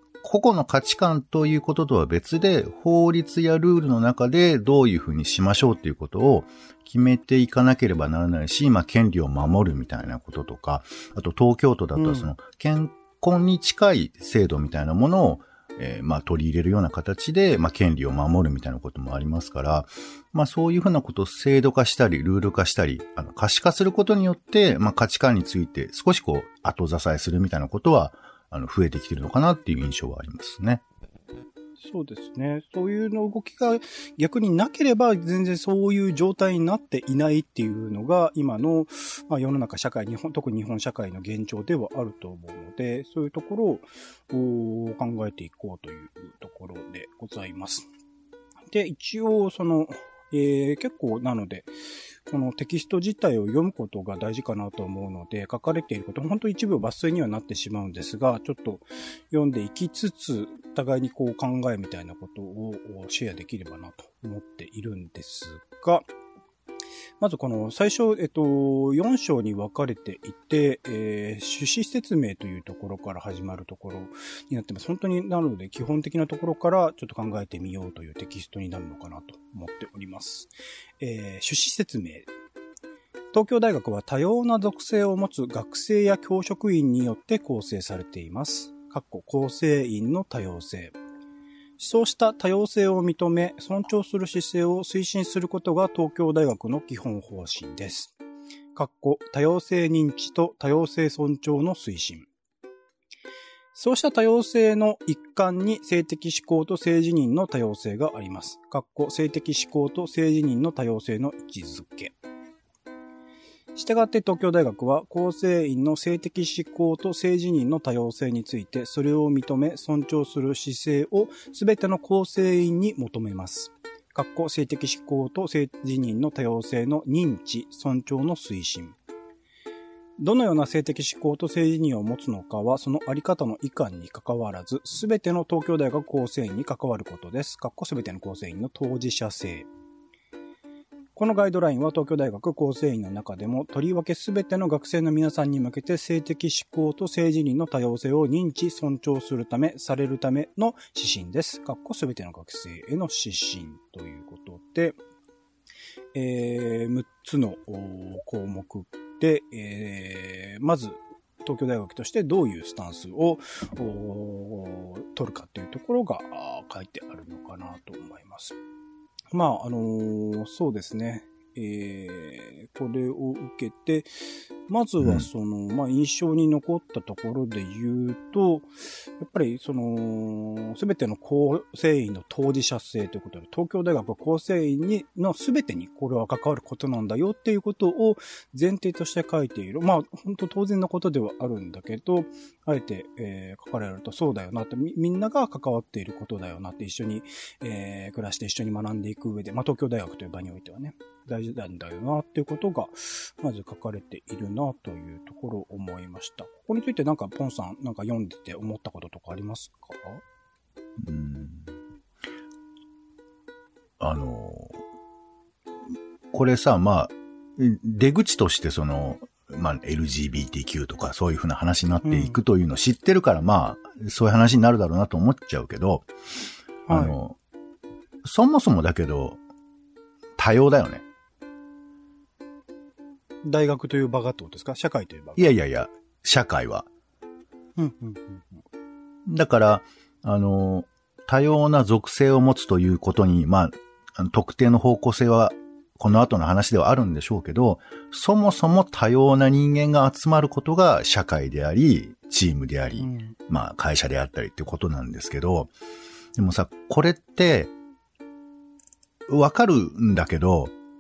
個々の価値観ということとは別で、法律やルールの中でどういうふうにしましょうっていうことを決めていかなければならないし、まあ、権利を守るみたいなこととか、あと東京都だとその、健康に近い制度みたいなものを、えー、まあ、取り入れるような形で、まあ、権利を守るみたいなこともありますから、まあ、そういうふうなことを制度化したり、ルール化したり、あの、可視化することによって、まあ、価値観について少しこう、後支えするみたいなことは、あの、増えてきてるのかなっていう印象はありますね。そうですね。そういうの動きが逆になければ全然そういう状態になっていないっていうのが今の、まあ、世の中社会、日本、特に日本社会の現状ではあると思うので、そういうところを考えていこうというところでございます。で、一応その、えー、結構なので、このテキスト自体を読むことが大事かなと思うので、書かれていること、本当一部抜粋にはなってしまうんですが、ちょっと読んでいきつつ、互いにこう考えみたいなことをシェアできればなと思っているんですが、まずこの最初、えっと、4章に分かれていて、えー、趣旨説明というところから始まるところになってます。本当になるので基本的なところからちょっと考えてみようというテキストになるのかなと思っております。えー、趣旨説明。東京大学は多様な属性を持つ学生や教職員によって構成されています。かっこ構成員の多様性。そうした多様性を認め、尊重する姿勢を推進することが東京大学の基本方針です。かっこ多様性認知と多様性尊重の推進。そうした多様性の一環に性的思考と性自認の多様性があります。かっこ性的思考と性自認の多様性の位置づけ。したがって東京大学は構成員の性的思考と性自認の多様性についてそれを認め尊重する姿勢を全ての構成員に求めます。括弧性的思考と性自認の多様性の認知、尊重の推進。どのような性的思考と性自認を持つのかは、そのあり方の遺憾に関わらず、すべての東京大学構成員に関わることです。括弧すべての構成員の当事者性。このガイドラインは東京大学構成員の中でも、とりわけすべての学生の皆さんに向けて性的思考と性自認の多様性を認知、尊重するため、されるための指針です。括弧すべての学生への指針ということで、えー、6つの項目で、えー、まず、東京大学としてどういうスタンスを取るかというところが書いてあるのかなと思います。まあ、あのー、そうですね。えー、これを受けて、まずはその、うん、まあ、印象に残ったところで言うと、やっぱりその、すべての構成員の当事者性ということで、東京大学構成員にのすべてにこれは関わることなんだよっていうことを前提として書いている。まあ、本当当然なことではあるんだけど、あえて、えー、書かれるとそうだよなってみ、みんなが関わっていることだよなって一緒に、えー、暮らして一緒に学んでいく上で、まあ、東京大学という場においてはね、大事なんだよなっていうことが、まず書かれているなというところを思いました。ここについてなんかポンさんなんか読んでて思ったこととかありますか？うん。あの、これさ、まあ、出口としてその、まあ、LGBTQ とかそういうふうな話になっていくというのを知ってるから、うん、まあ、そういう話になるだろうなと思っちゃうけど、はい、あの、そもそもだけど、多様だよね。大学という場がってことですか？社会という場が。いやいやいや、社会は。うんうんうん、だから、あの、多様な属性を持つということに、まあ、特定の方向性は、この後の話ではあるんでしょうけど、そもそも多様な人間が集まることが社会であり、チームであり、うん、まあ会社であったりってことなんですけど、でもさ、これって、わかるんだけど、